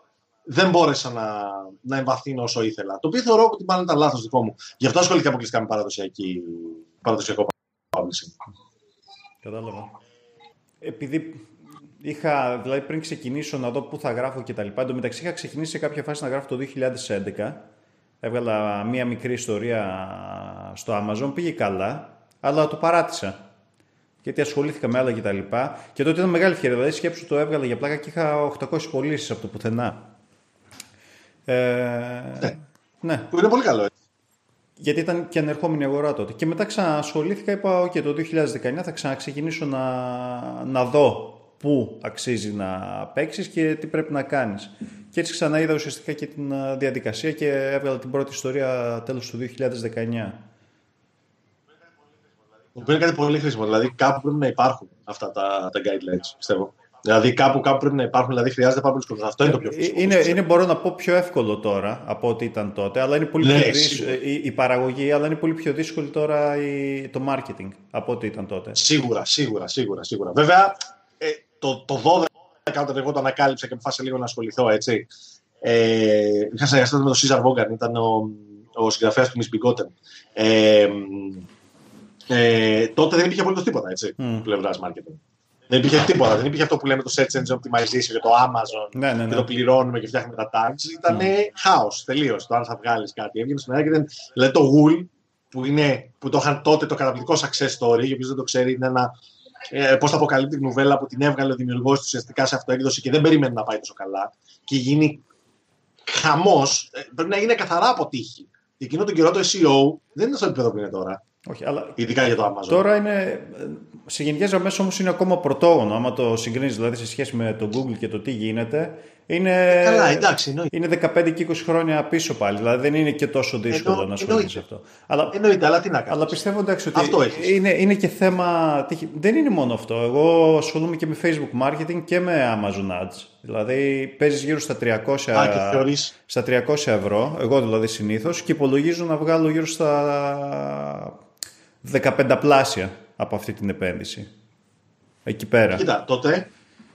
δεν μπόρεσα να, να εμβαθύνω όσο ήθελα. Το οποίο θεωρώ ότι μάλλον ήταν λάθος δικό μου. Γι' αυτό ασχολήθηκα αποκλειστικά με παραδοσιακή, παραδοσιακό publishing. Κατάλαβα. Επειδή είχα, δηλαδή πριν ξεκινήσω να δω πού θα γράφω και τα λοιπά, εντωμεταξύ είχα ξεκινήσει σε κάποια φάση να γράφω το 2011. Έβγαλα μία μικρή ιστορία στο Amazon, πήγε καλά, αλλά το παράτησα. Γιατί ασχολήθηκα με άλλα και τα λοιπά. Και τότε ήταν μεγάλη ευκαιρία. Δηλαδή, σκέψου το έβγαλα για πλάκα και είχα 800 πωλήσεις από το πουθενά. Ε, Ναι. ναι. Που είναι πολύ καλό. έτσι. Γιατί ήταν και ανερχόμενη αγορά τότε. Και μετά ξανασχολήθηκα, είπα, OK, το 2019 θα ξαναξεκινήσω να, να δω πού αξίζει να παίξεις και τι πρέπει να κάνεις. Και έτσι ξαναείδα ουσιαστικά και την α, διαδικασία και έβγαλα την πρώτη ιστορία τέλος του 2019. Που είναι κάτι πολύ χρήσιμο. Δηλαδή κάπου πρέπει να υπάρχουν αυτά τα, τα guidelines, πιστεύω. Δηλαδή κάπου, κάπου πρέπει να υπάρχουν, δηλαδή χρειάζεται πάρα πολύ κόσμο. Αυτό είναι το πιο Ε, χρήσιμο. Είναι, είναι, μπορώ να πω, πιο εύκολο τώρα από ό,τι ήταν τότε, αλλά είναι πολύ Ναι, πιο δύσ- σίγουρα. η, η παραγωγή, αλλά είναι πολύ πιο δύσκολη τώρα η, το marketing από ό,τι ήταν τότε. Σίγουρα, σίγουρα, σίγουρα, σίγουρα. Βέβαια, ε, το, το 12 όταν εγώ το ανακάλυψα και αποφάσισα λίγο να ασχοληθώ, έτσι. Ε, είχα συνεργαστεί με τον Σίζαρ Βόγκαν, ήταν ο, ο συγγραφέας του Miss Bigotten. Ε, ε, τότε δεν υπήρχε απολύτως τίποτα, έτσι, Μμ. πλευράς marketing. Δεν υπήρχε τίποτα. Δεν υπήρχε αυτό που λέμε το search engine optimization και το Amazon Ναι, ναι, και ναι. το πληρώνουμε και φτιάχνουμε τα tags. Ήταν χάος τελείως το αν θα βγάλεις κάτι. Έβγαινε στην μέρα και δεν. Δηλαδή το Wool που, είναι, που το είχαν τότε το καταπληκτικό success story, για όποιο δεν το ξέρει, είναι ένα ε, πώς θα αποκαλύπτει νουβέλα που την έβγαλε ο δημιουργός του ουσιαστικά σε αυτοέκδοση και δεν περίμενε να πάει τόσο καλά. Και γίνει χαμός. πρέπει να είναι καθαρά αποτύχει. Και εκείνο τον καιρό το SEO δεν είναι στο επίπεδο που είναι τώρα. Όχι, αλλά Ειδικά για το Amazon. Τώρα είναι. Σε γενικές γραμμές όμως είναι ακόμα πρωτόγωνο. Άμα το συγκρίνεις δηλαδή σε σχέση με το Google και το τι γίνεται. Είναι, Καλά, εντάξει, εννοείται. είναι 15 και 20 χρόνια πίσω πάλι. Δηλαδή δεν είναι και τόσο δύσκολο Εννο- να ασχοληθείς εννοείται. αυτό. Αλλά, Εννοείται, αλλά τι να αλλά κάνει. πιστεύω εντάξει ότι Αυτό έχεις. είναι, είναι και θέμα. τύχη- Δεν είναι μόνο αυτό. Εγώ ασχολούμαι και με Facebook marketing και με Amazon Ads. Δηλαδή παίζεις γύρω στα 300, Α, και θεωρείς στα 300 ευρώ, εγώ δηλαδή συνήθως, και υπολογίζω να βγάλω γύρω στα 15 πλάσια από αυτή την επένδυση. Εκεί πέρα. Κοίτα, τότε.